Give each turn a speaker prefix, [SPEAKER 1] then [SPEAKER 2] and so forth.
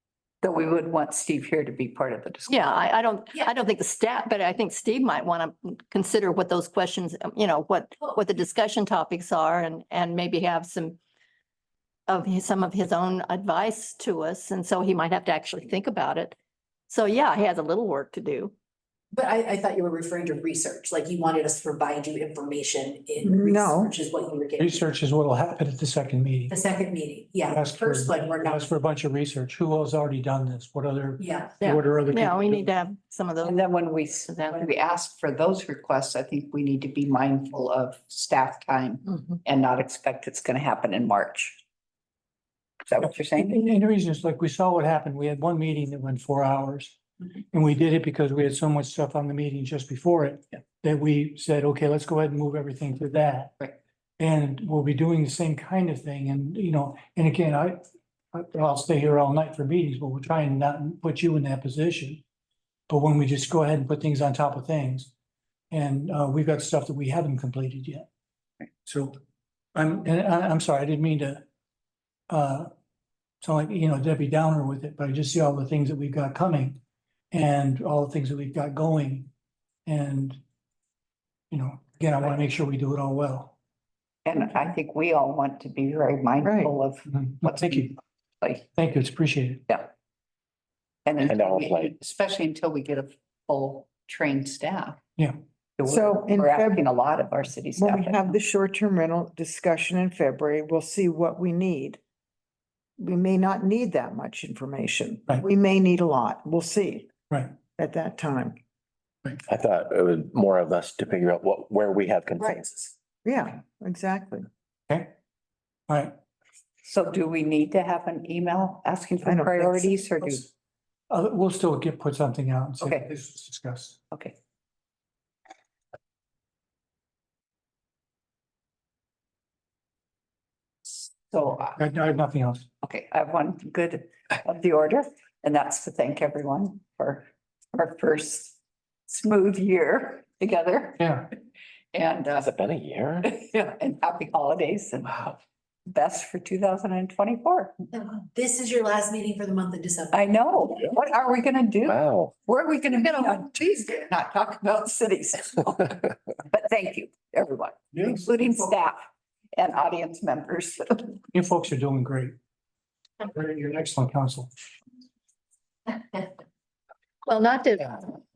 [SPEAKER 1] Though we would want Steve here to be part of the discussion.
[SPEAKER 2] Yeah, I, I don't,
[SPEAKER 3] Yeah.
[SPEAKER 2] I don't think the staff, but I think Steve might want to consider what those questions, um, you know, what, what the discussion topics are and, and maybe have some of his, some of his own advice to us. And so he might have to actually think about it. So yeah, he has a little work to do.
[SPEAKER 3] But I, I thought you were referring to research, like you wanted us to provide you information in
[SPEAKER 4] No.
[SPEAKER 3] research is what you were getting.
[SPEAKER 5] Research is what'll happen at the second meeting.
[SPEAKER 3] The second meeting, yeah,
[SPEAKER 5] Ask for-
[SPEAKER 3] first one, we're
[SPEAKER 5] Ask
[SPEAKER 3] not,
[SPEAKER 5] for a bunch of research. Who has already done this? What other,
[SPEAKER 3] yeah.
[SPEAKER 2] Yeah.
[SPEAKER 5] what are other?
[SPEAKER 2] Yeah,
[SPEAKER 5] people
[SPEAKER 2] we
[SPEAKER 5] doing?
[SPEAKER 2] need to have some of
[SPEAKER 1] And
[SPEAKER 2] those.
[SPEAKER 1] then when we, s- when we ask for those requests, I think we need to be mindful of staff time
[SPEAKER 2] Mhm.
[SPEAKER 1] and not expect it's going to happen in March. Is that what you're saying?
[SPEAKER 5] And, and the reason is like, we saw what happened. We had one meeting that went four hours.
[SPEAKER 1] Mm-hmm.
[SPEAKER 5] And we did it because we had so much stuff on the meeting just before it. That we said, okay, let's go ahead and move everything to that.
[SPEAKER 1] Right.
[SPEAKER 5] And we'll be doing the same kind of thing and, you know, and again, I, I- I'll stay here all night for meetings, but we're trying not to put you in that position. But when we just go ahead and put things on top of things, and, uh, we've got stuff that we haven't completed yet. So, I'm, and I, I'm sorry, I didn't mean to, uh, sound like, you know, Debbie Downer with it, but I just see all the things that we've got coming and all the things that we've got going. And, you know, again, I want to make sure we do it all well.
[SPEAKER 1] And I think we all want to be very mindful of what's.
[SPEAKER 5] Mm-hmm. Thank you.
[SPEAKER 1] Like,
[SPEAKER 5] Thank you. It's appreciated.
[SPEAKER 6] And
[SPEAKER 1] and until
[SPEAKER 6] our
[SPEAKER 1] we-
[SPEAKER 6] plate.
[SPEAKER 1] especially until we get a full trained staff.
[SPEAKER 5] Yeah.
[SPEAKER 1] We're-
[SPEAKER 4] So in
[SPEAKER 1] We're
[SPEAKER 4] Feb-
[SPEAKER 1] asking a lot of our city staff.
[SPEAKER 4] when we have the short-term rental discussion in February, we'll see what we need. We may not need that much information.
[SPEAKER 5] Right.
[SPEAKER 4] We may need a lot. We'll see.
[SPEAKER 5] Right.
[SPEAKER 4] At that time.
[SPEAKER 6] I thought it was more of us to figure out what, where we have consensus.
[SPEAKER 4] Yeah, exactly.
[SPEAKER 5] Okay. All right.
[SPEAKER 1] So do we need to have an email asking
[SPEAKER 4] I
[SPEAKER 1] for
[SPEAKER 4] don't think so.
[SPEAKER 1] priorities or do?
[SPEAKER 5] Let's- Uh, we'll still get, put something out and say,
[SPEAKER 1] Okay.
[SPEAKER 5] this was discussed.
[SPEAKER 1] Okay. So, uh,
[SPEAKER 5] I I have nothing else.
[SPEAKER 1] okay, I have one good of the order, and that's to thank everyone for our first smooth year together
[SPEAKER 5] Yeah.
[SPEAKER 1] and, uh,
[SPEAKER 6] Has it been a year?
[SPEAKER 1] and happy holidays and best for two thousand and twenty-four.
[SPEAKER 3] This is your last meeting for the month of December.
[SPEAKER 1] I know. What are we gonna do?
[SPEAKER 6] Wow.
[SPEAKER 1] Where are we gonna meet on Tuesday? and Not talk about cities. But thank you, everyone. including staff and audience members.
[SPEAKER 5] You folks are doing great. You're you're an excellent council.
[SPEAKER 2] Well, not to